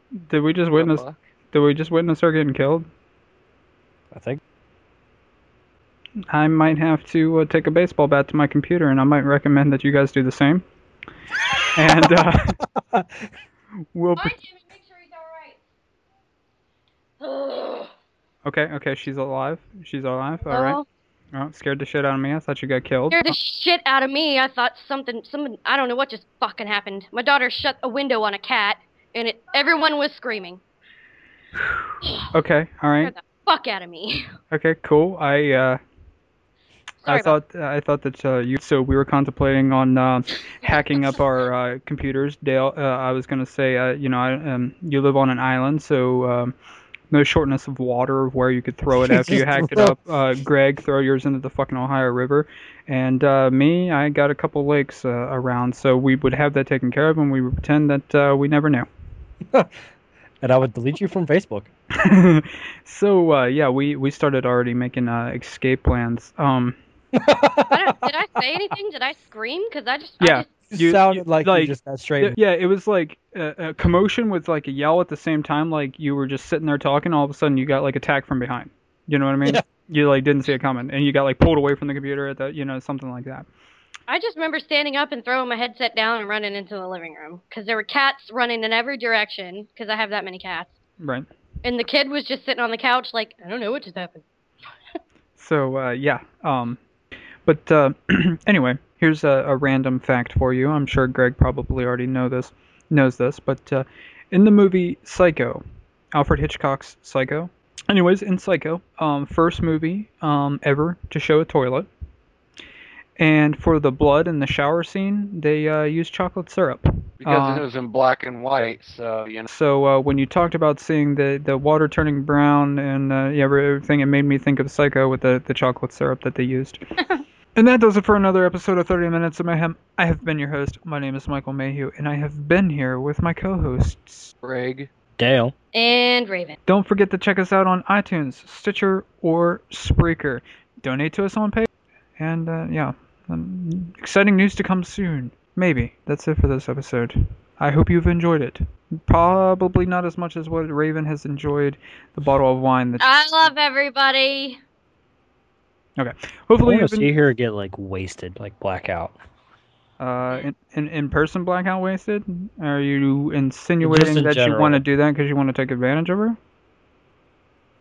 Did we just witness? Did we just witness her getting killed? I think. I might have to uh, take a baseball bat to my computer, and I might recommend that you guys do the same. And uh, we'll. Alright, Jimmy, make sure he's alright. Okay, okay, she's alive. She's alive. All right. Oh, Oh, scared the shit out of me. I thought you got killed. scared the shit out of me. I thought something, someone, I don't know what just fucking happened. My daughter shut a window on a cat, and it, everyone was screaming. Okay, all right. Scared the fuck out of me. Okay, cool. I uh, Sorry I thought I thought that uh, you. So we were contemplating on uh, hacking up our uh, computers. Dale, uh, I was gonna say, uh, you know, I, um, you live on an island, so um, no shortness of water of where you could throw it after you Just hacked it up. Uh, Greg, throw yours into the fucking Ohio River, and uh, me, I got a couple lakes uh, around, so we would have that taken care of, and we would pretend that uh, we never knew. And I would delete you from Facebook. so uh, yeah, we we started already making uh, escape plans. Um, I did I say anything? Did I scream? Because I just, Yeah. I just, You- sounded you- like, like- you just got straight. Yeah, it was like a, a commotion with like a yell at the same time. Like you were just sitting there talking, all of a sudden you got like attacked from behind. You know what I mean? Yeah. You like didn't see it coming, and you got like pulled away from the computer at that, you know, something like that. I just remember standing up and throwing my headset down and running into the living room because there were cats running in every direction because I have that many cats. Right. And the kid was just sitting on the couch like, I don't know what just happened. So uh, yeah. Um, but uh, anyway, here's a, a random fact for you. I'm sure Greg probably already know this, knows this, but uh, in the movie Psycho, Alfred Hitchcock's Psycho. Anyways, in Psycho, um, first movie um, ever to show a toilet. And for the blood in the shower scene, they uh, used chocolate syrup. because Uh, it was in black and white, so you know. So uh, when you talked about seeing the, the water turning brown and uh, yeah, everything, it made me think of Psycho with the, the chocolate syrup that they used. and that does it for another episode of 30 Minutes of Mayhem. I have been your host. My name is Michael Mayhew, and I have been here with my co-hosts. Greg. Dale. And Raven. Don't forget to check us out on iTunes, Stitcher, or Spreaker. Donate to us on Pay. And uh, yeah, um, exciting news to come soon. Maybe. That's it for this episode. I hope you've enjoyed it. Probably not as much as what Raven has enjoyed the bottle of wine. That I love everybody. Okay. hopefully want you've to see her get like wasted, like blackout. uh, in, in in person blackout wasted. Are you insinuating in that you want to do that because you want to take advantage of her?